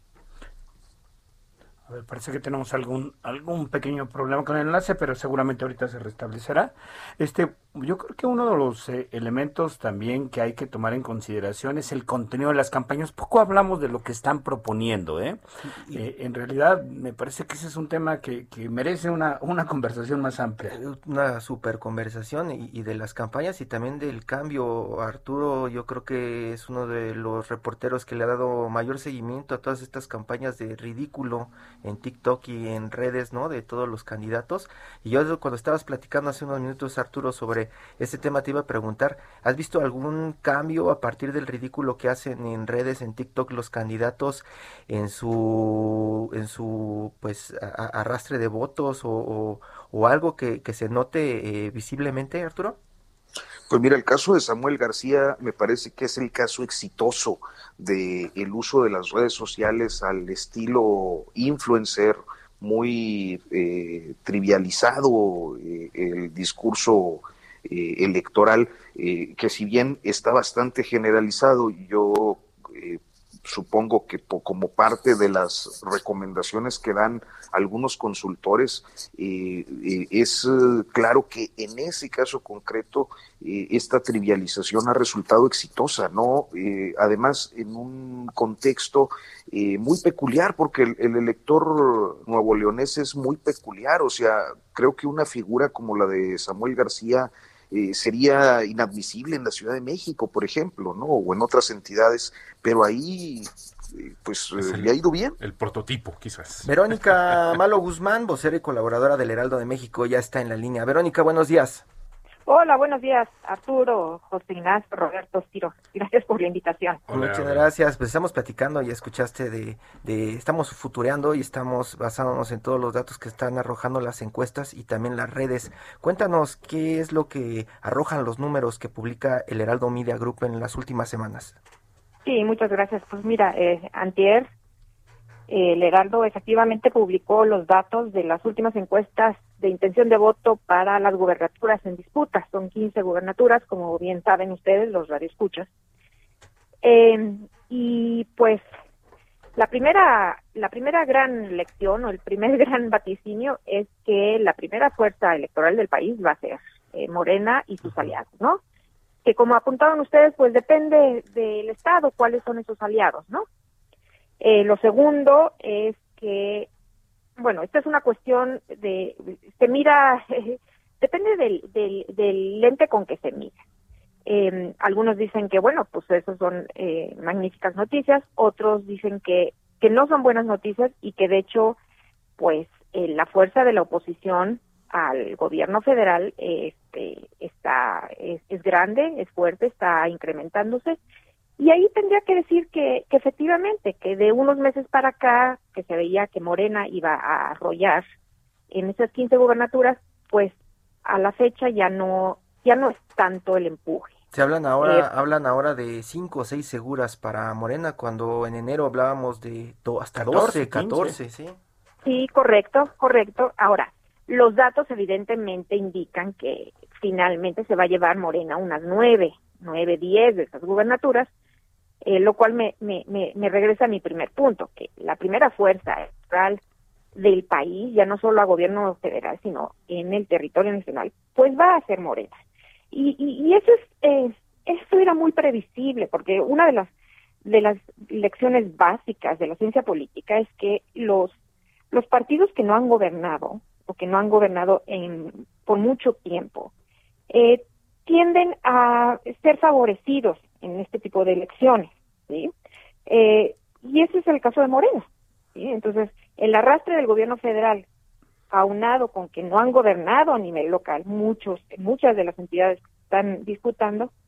A ver, parece que tenemos algún algún pequeño problema con el enlace, pero seguramente ahorita se restablecerá. Este, yo creo que uno de los eh, elementos también que hay que tomar en consideración es el contenido de las campañas. Poco hablamos de lo que están proponiendo, ¿eh? eh en realidad, me parece que ese es un tema que, que merece una, una conversación más amplia. Eh, una super conversación y, de las campañas y también del cambio. Arturo, yo creo que es uno de los reporteros que le ha dado mayor seguimiento a todas estas campañas de ridículo en TikTok y en redes, ¿no? De todos los candidatos. Y yo cuando estabas platicando hace unos minutos, Arturo, sobre este tema te iba a preguntar, ¿has visto algún cambio a partir del ridículo que hacen en redes, en TikTok los candidatos en su, en su pues arrastre de votos o, algo que, se note eh, visiblemente, Arturo? Pues mira, el caso de Samuel García me parece que es el caso exitoso del el uso de las redes sociales al estilo influencer, muy eh, trivializado eh, el discurso eh, electoral, eh, que si bien está bastante generalizado, yo eh, supongo que como parte de las recomendaciones que dan algunos consultores, es claro que en ese caso concreto esta trivialización ha resultado exitosa, ¿no? además, en un contexto muy peculiar, porque el, el elector nuevo leonés es muy peculiar, o sea, creo que una figura como la de Samuel García, eh, sería inadmisible en la Ciudad de México, por ejemplo, ¿no? O en otras entidades, pero ahí eh, pues eh, le ha ido bien. El prototipo, quizás. Verónica Malo Guzmán, vocera y colaboradora del Heraldo de México, ya está en la línea. Verónica, buenos días. Hola, buenos días, Arturo, José Ignacio, Roberto Ciro. Gracias por la invitación. Muchas gracias. Pues estamos platicando, ya escuchaste de, de, estamos futureando y estamos basándonos en todos los datos que están arrojando las encuestas y también las redes. Cuéntanos qué es lo que arrojan los números que publica el Heraldo Media Group en las últimas semanas. Sí, muchas gracias. Pues mira, eh, Antier, el Heraldo efectivamente publicó los datos de las últimas encuestas de intención de voto para las gubernaturas en disputa. Son 15 gubernaturas, como bien saben ustedes, los radioescuchas. Eh, y pues la primera, la primera gran lección o el primer gran vaticinio es que la primera fuerza electoral del país va a ser eh, Morena y sus aliados, ¿no? Que como apuntaron ustedes, pues depende del Estado cuáles son esos aliados, ¿no? Eh, lo segundo es que, bueno, esta es una cuestión de, se mira, depende del, del, lente con que se mira. Eh, algunos dicen que, bueno, pues eso son eh, magníficas noticias, otros dicen que, que no son buenas noticias y que de hecho, pues eh, la fuerza de la oposición al gobierno federal este, está es, es, grande, es fuerte, está incrementándose. Y ahí tendría que decir que, que efectivamente, que de unos meses para acá, que se veía que Morena iba a arrollar en esas 15 gubernaturas, pues a la fecha ya no ya no es tanto el empuje. Se hablan ahora, eh, hablan ahora de cinco o seis seguras para Morena, cuando en enero hablábamos de do, hasta 14, 12, 14, ¿sí? Sí, correcto, correcto. Ahora, los datos evidentemente indican que finalmente se va a llevar Morena unas nueve, nueve, diez de esas gubernaturas, eh, lo cual me, me, me, me regresa a mi primer punto, que la primera fuerza electoral del país, ya no solo a gobierno federal, sino en el territorio nacional, pues va a ser Morena. Y, y, eso es, eh, eso era muy previsible, porque una de las de las lecciones básicas de la ciencia política es que los los partidos que no han gobernado o que no han gobernado en por mucho tiempo eh, tienden a ser favorecidos en este tipo de elecciones, ¿sí? Eh, y ese es el caso de Morena, ¿sí? Entonces, el arrastre del gobierno federal aunado con que no han gobernado a nivel local, muchos, muchas de las entidades que están disputando,